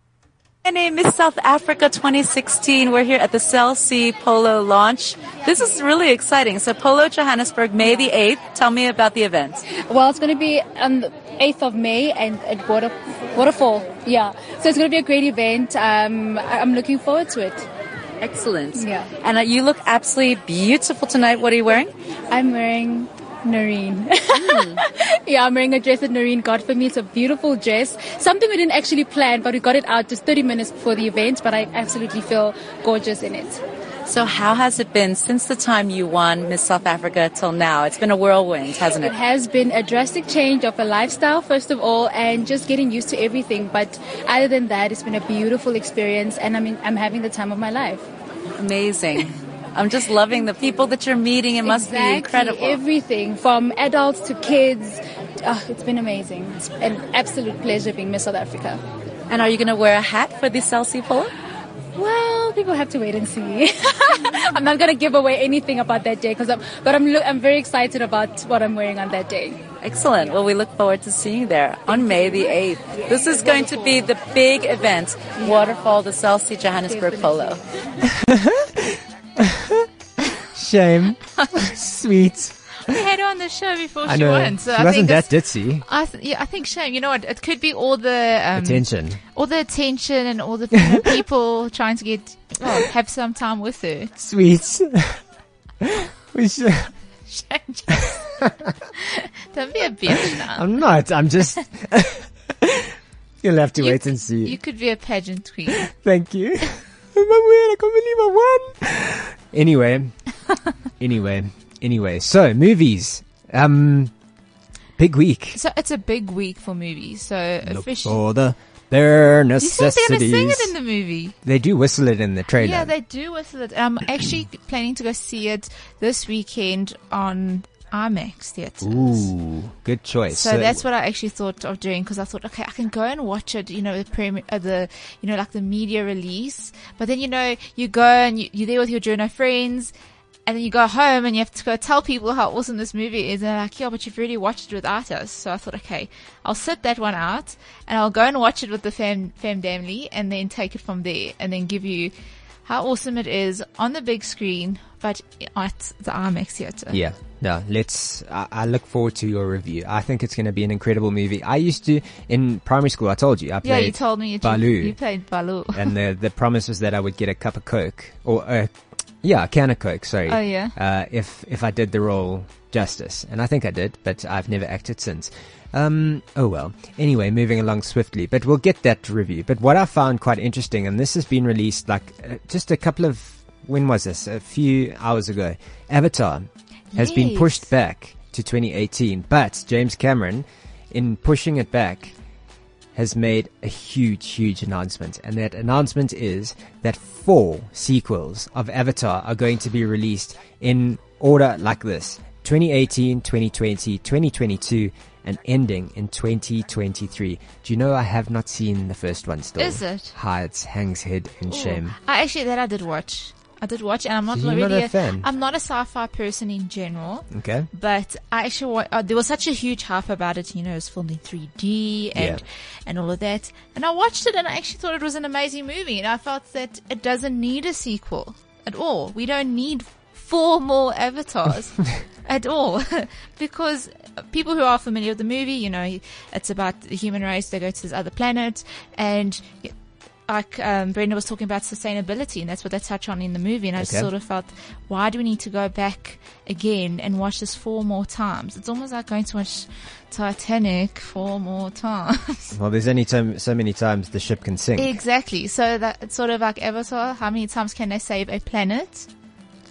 My name is South Africa 2016. We're here at the Cell C Polo launch. This is really exciting. So Polo Johannesburg, May the 8th. Tell me about the event. Well, it's going to be on the 8th of May and at Water, Waterfall. Yeah. So it's going to be a great event. Um, I- I'm looking forward to it. Excellent. Yeah. And uh, you look absolutely beautiful tonight. What are you wearing? I'm wearing Noreen. yeah, I'm wearing a dress that Noreen got for me. It's a beautiful dress. Something we didn't actually plan, but we got it out just 30 minutes before the event, but I absolutely feel gorgeous in it. So how has it been since the time you won Miss South Africa till now? It's been a whirlwind, hasn't It it? has been a drastic change of a lifestyle, first of all, and just getting used to everything. But other than that, it's been a beautiful experience, and I mean, I'm having the time of my life. Amazing. I'm just loving the people that you're meeting. It must Exactly. be incredible. Everything from adults to kids. Oh, it's been amazing. It's an absolute pleasure being Miss South Africa. and are you going to wear a hat for the Cell C Polo? Well, people have to wait and see. I'm not gonna give away anything about that day, cause I'm, but I'm lo- I'm very excited about what I'm wearing on that day. Excellent. Well, we look forward to seeing you there on May the 8th. This is going to be the big event, Waterfall, the Celsi Johannesburg Polo. Shame. Sweet. We had her on the show before I she know. won. So she I think wasn't that it's- ditzy. I th- yeah, I think shame. You know what? It could be all the um, Attention. all the attention, and all the you know, people trying to get well, have some time with her. Sweet. we should. Uh. Shame. Don't be a bitch now. I'm not. I'm just. You'll have to You- wait and see. You could be a pageant queen. Thank you. My word, I can't believe I won. Anyway, anyway, anyway. So movies. Um, big week. So it's a big week for movies. So officially, for the bare you said they're oh, necessities. gonna sing it in the movie. they do whistle it in the trailer. Yeah, they do whistle it. I'm actually planning to go see it this weekend on IMAX theaters. Ooh, good choice. So that's what I actually thought of doing because I thought, okay, I can go and watch it, you know, the premi- uh, the you know, like the media release. But then you know, you go and you, you're there with your journo friends, And then you go home and you have to go tell people how awesome this movie is. And they're like, yeah, but you've already watched it without us. So I thought, okay, I'll sit that one out and I'll go and watch it with the fam, fam damly and then take it from there and then give you how awesome it is on the big screen, but at the IMAX theater. Yeah, no, let's. I, I look forward to your review. I think it's going to be an incredible movie. I used to, in primary school, I told you, I Yeah, played you told me that you, Baloo. you played Baloo. and the the promise was that I would get a cup of Coke or a, yeah, a can of Coke. Sorry. Oh, yeah. Uh, if if I did the role justice, and I think I did, but I've never acted since. Um, oh well. Anyway, moving along swiftly, but we'll get that review. But what I found quite interesting, and this has been released like uh, just a couple of when was this? A few hours ago. Avatar has been Yes. pushed back to 2018, but James Cameron, in pushing it back, has made a huge, huge announcement. And that announcement is that four sequels of Avatar are going to be released in order like this 2018, 2020, 2022, and ending in 2023. Do you know I have not seen the first one still? Is it? Hides, hangs head in shame. I actually that I did watch. I did watch, and I'm not So you're really. not a fan? I'm not a sci-fi person in general. Okay. But I actually, wa- uh, there was such a huge hype about it. You know, it was filmed in 3D and Yeah. and all of that. And I watched it, and I actually thought it was an amazing movie. And I felt that it doesn't need a sequel at all. We don't need four more avatars at all, because people who are familiar with the movie, you know, it's about the human race. They go to this other planet, and like um, Brenda was talking about sustainability, and that's what they touch on in the movie. And I just Okay. sort of felt, why do we need to go back again and watch this four more times? It's almost like going to watch Titanic four more times. Well, there's only time, so many times the ship can sink. exactly. So that it's sort of like Avatar. How many times can they save a planet?